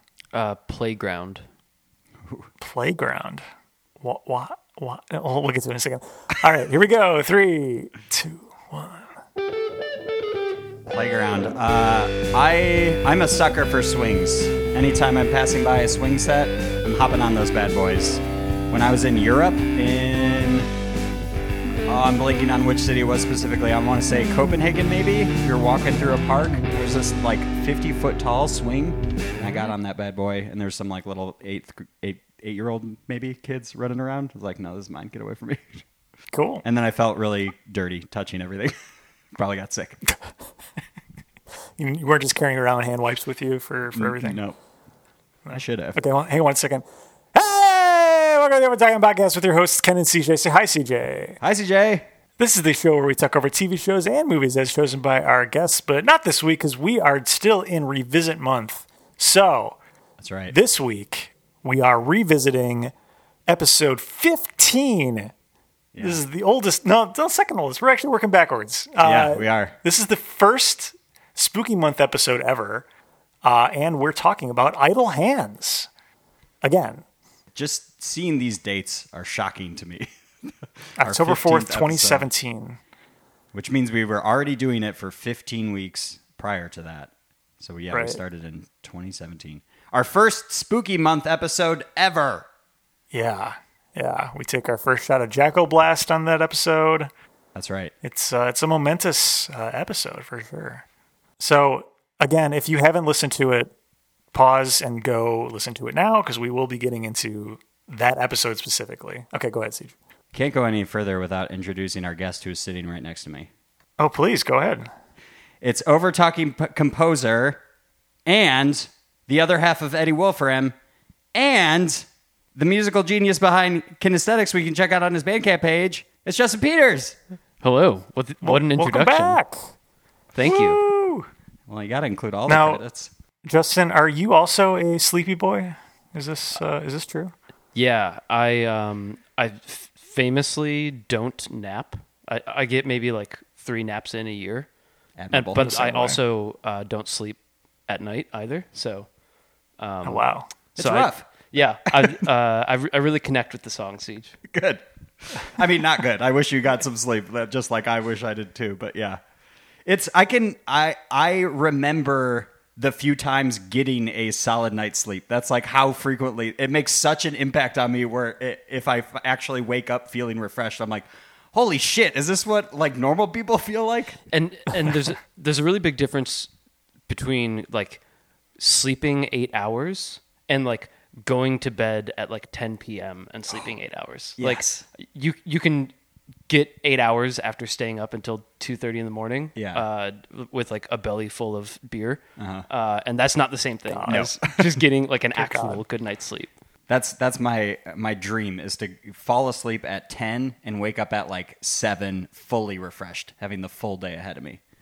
Uh, playground. Playground. What? What? What? Oh, we'll get to it in a second. All right, here we go. Three, two, one. Playground. Uh, I I'm a sucker for swings. Anytime I'm passing by a swing set, I'm hopping on those bad boys. When I was in Europe, in oh, I'm blanking on which city it was specifically. I want to say Copenhagen, maybe. You're walking through a park. There's this like 50 foot tall swing, and I got on that bad boy. And there's some like little eighth eight eight year old maybe kids running around. I was like, no, this is mine. Get away from me. Cool. And then I felt really dirty touching everything. Probably got sick. You you weren't just carrying around hand wipes with you for, for everything. No. Mm-hmm. I should have. Okay, well, hang on one second. Hey, welcome to the Overtime Podcast with your hosts, Ken and CJ. Say hi, CJ. Hi, CJ. This is the show where we talk over TV shows and movies as chosen by our guests, but not this week because we are still in revisit month. So That's right. this week we are revisiting episode 15. This is the oldest, no, the second oldest. We're actually working backwards. Uh, Yeah, we are. This is the first Spooky Month episode ever, uh, and we're talking about Idle Hands again. Just seeing these dates are shocking to me. Our October 15th 4th, episode, 2017. Which means we were already doing it for 15 weeks prior to that. So, yeah, we Right. started in 2017. Our first spooky month episode ever. Yeah. Yeah. We take our first shot of Jacko Blast on that episode. That's right. It's uh, it's a momentous uh, episode for sure. So again, if you haven't listened to it, pause and go listen to it now because we will be getting into that episode specifically. Okay, go ahead, Siege. Can't go any further without introducing our guest who's sitting right next to me. Oh, please go ahead. It's over talking p- composer and the other half of Eddie Wolfram and the musical genius behind kinesthetics we can check out on his Bandcamp page. It's Justin Peters. Hello. What? th- what an Welcome introduction. back. Thank you. Woo! Well, you got to include all Now- the credits. Justin, are you also a sleepy boy? Is this uh, is this true? Yeah, I um I f- famously don't nap. I, I get maybe like three naps in a year, and, Admirable. but I way. also uh, don't sleep at night either. So Um, oh, wow. It's so I- rough. yeah, I uh, I, re- I really connect with the song Siege. good. I mean, not good. I wish you got some sleep, that- just like I wish I did too. But yeah, it's I can I I remember the few times getting a solid night's sleep. That's like how frequently it makes such an impact on me. Where i if I f- actually wake up feeling refreshed, I'm like, holy shit, is this what like normal people feel like? and and there's there's a really big difference between like sleeping eight hours and like going to bed at like 10 p.m. and sleeping eight hours. Yes. Like you you can get eight hours after staying up until 2.30 in the morning Yeah. Uh-huh. uh, with like a belly full of beer uh and that's not the same thing as just getting like an actual good night's sleep That's that's my my dream is to fall asleep at ten and wake up at like seven, fully refreshed, having the full day ahead of me.